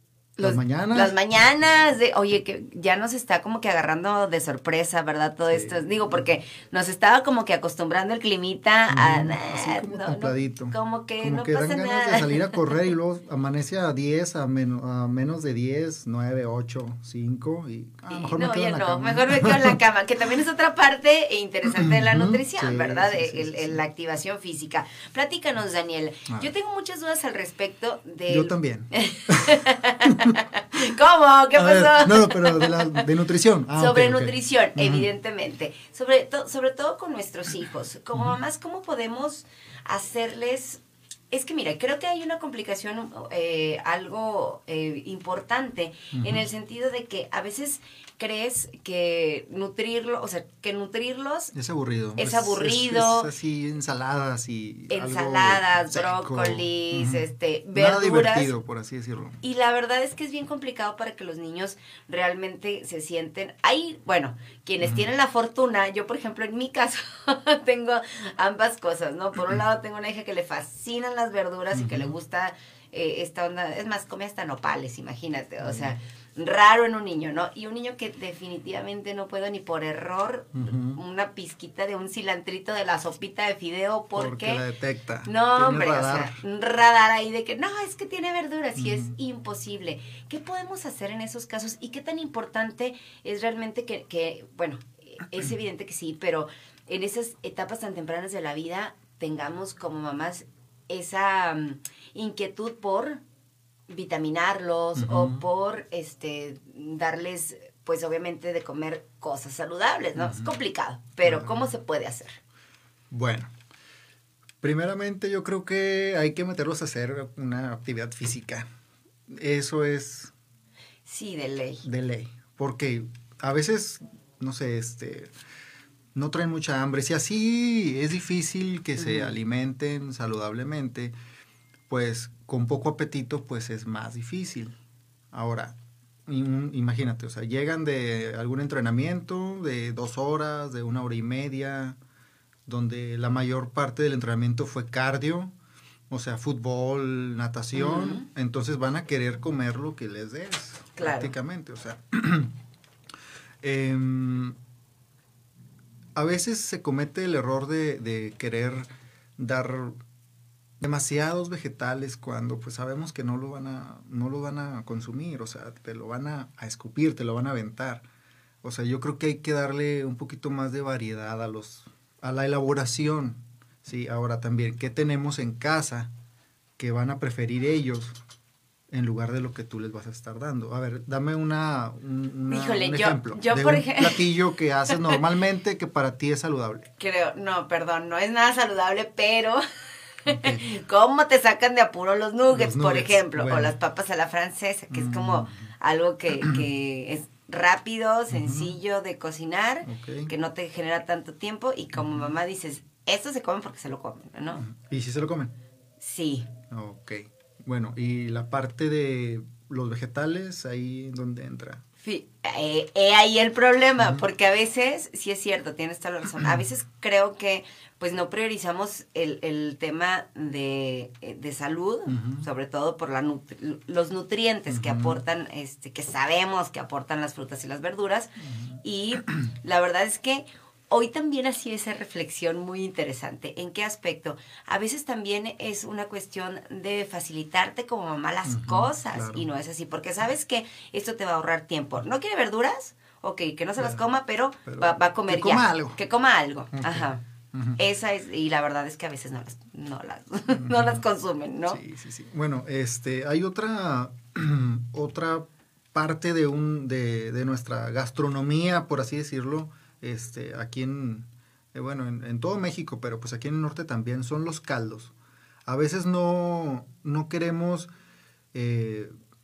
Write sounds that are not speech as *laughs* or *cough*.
las mañanas. Las mañanas, de, oye, que ya nos está como que agarrando de sorpresa, ¿verdad? Todo esto. Digo, porque nos estaba como que acostumbrando el climita a... así como templadito. como que no que pasa dan ganas de salir a correr y luego *laughs* amanece a 10, a, menos a menos de 10, 9, 8, 5 y... Ah, mejor no, me quedo en la no, cama. mejor me quedo en la *laughs* cama, que también es otra parte interesante de la nutrición, ¿verdad? de la activación física. Platícanos, Daniel. Yo tengo muchas dudas al respecto de... Yo también. *laughs* *laughs* ¿Cómo? ¿Qué A ver, pasó? no, pero de, la, de nutrición. Ah, sobre nutrición, evidentemente. Sobre, to- sobre todo con nuestros hijos. Como mamás, ¿cómo podemos hacerles... Es que mira, creo que hay una complicación eh, algo eh, importante en el sentido de que a veces crees que nutrirlo, o sea, que nutrirlos Es aburrido. Es aburrido. Es, así, ensaladas y. ensaladas, brócolis, este, Nada verduras. divertido, por así decirlo. Y la verdad es que es bien complicado para que los niños realmente se sienten. Hay, bueno, quienes tienen la fortuna, yo por ejemplo en mi caso *laughs* tengo ambas cosas, ¿no? Por un lado tengo una hija que le fascinan las verduras y que le gusta eh, esta onda, es más, come hasta nopales, imagínate, o sea, raro en un niño, ¿no? Y un niño que definitivamente no puedo ni por error una pizquita de un cilantrito de la sopita de fideo porque... Porque la detecta. No, hombre, radar. o sea, un radar ahí de que no, es que tiene verduras y es imposible. ¿Qué podemos hacer en esos casos y qué tan importante es realmente que, que, bueno, es evidente que sí, pero en esas etapas tan tempranas de la vida tengamos como mamás esa mm, inquietud por vitaminarlos o por este darles pues obviamente de comer cosas saludables, ¿no? Es complicado, pero. ¿cómo se puede hacer? Bueno, primeramente yo creo que hay que meterlos a hacer una actividad física. Eso es Sí, de ley. de ley. Porque a veces, no sé, este, no traen mucha hambre. Si así es difícil que se alimenten saludablemente, pues con poco apetito pues es más difícil. Ahora, imagínate, o sea, llegan de algún entrenamiento de dos horas, de una hora y media, donde la mayor parte del entrenamiento fue cardio, o sea, fútbol, natación, entonces van a querer comer lo que les des, prácticamente, o sea. *clears throat* Em, a veces se comete el error de, de querer dar demasiados vegetales cuando pues sabemos que no lo van a, no lo van a consumir, o sea, te lo van a, escupir, te lo van a aventar. O sea, yo creo que hay que darle un poquito más de variedad a los, a la elaboración. Sí, ahora también, ¿qué tenemos en casa que van a preferir ellos en lugar de lo que tú les vas a estar dando. A ver, dame una, un ejemplo yo, de por un platillo que haces *laughs* normalmente que para ti es saludable. Creo, no, perdón, no es nada saludable, pero *laughs* ¿Cómo te sacan de apuro los nuggets, por ejemplo? O las papas a la francesa, que es como mm. algo que, es rápido, sencillo de cocinar, que no te genera tanto tiempo y como mamá dices, esto se come porque se lo comen, ¿no? ¿Y si se lo comen? Sí. Ok. Bueno, y la parte de los vegetales, ahí donde entra. Sí, eh, ahí el problema, porque a veces, sí es cierto, tienes toda la razón, a *clears throat* veces creo que pues no priorizamos el, el tema de, eh, de salud, sobre todo por la los nutrientes que aportan, este, que sabemos que aportan las frutas y las verduras. Y la verdad es que hoy también hacía esa reflexión muy interesante. ¿En qué aspecto? A veces también es una cuestión de facilitarte como mamá las cosas y no es así, porque sabes que esto te va a ahorrar tiempo. ¿No quiere verduras? Ok, que no se las coma, pero, va, a comer que ya. Coma algo. Que coma algo. Ajá. Esa es, y la verdad es que a veces no las, no las, no las consumen, ¿no? Sí, sí, sí. Bueno, este, hay otra, *clears throat* otra parte de un, de, de, nuestra gastronomía, por así decirlo, este, aquí en, eh, bueno, en, todo México, pero pues aquí en el norte también, son los caldos. A veces no, no queremos eh,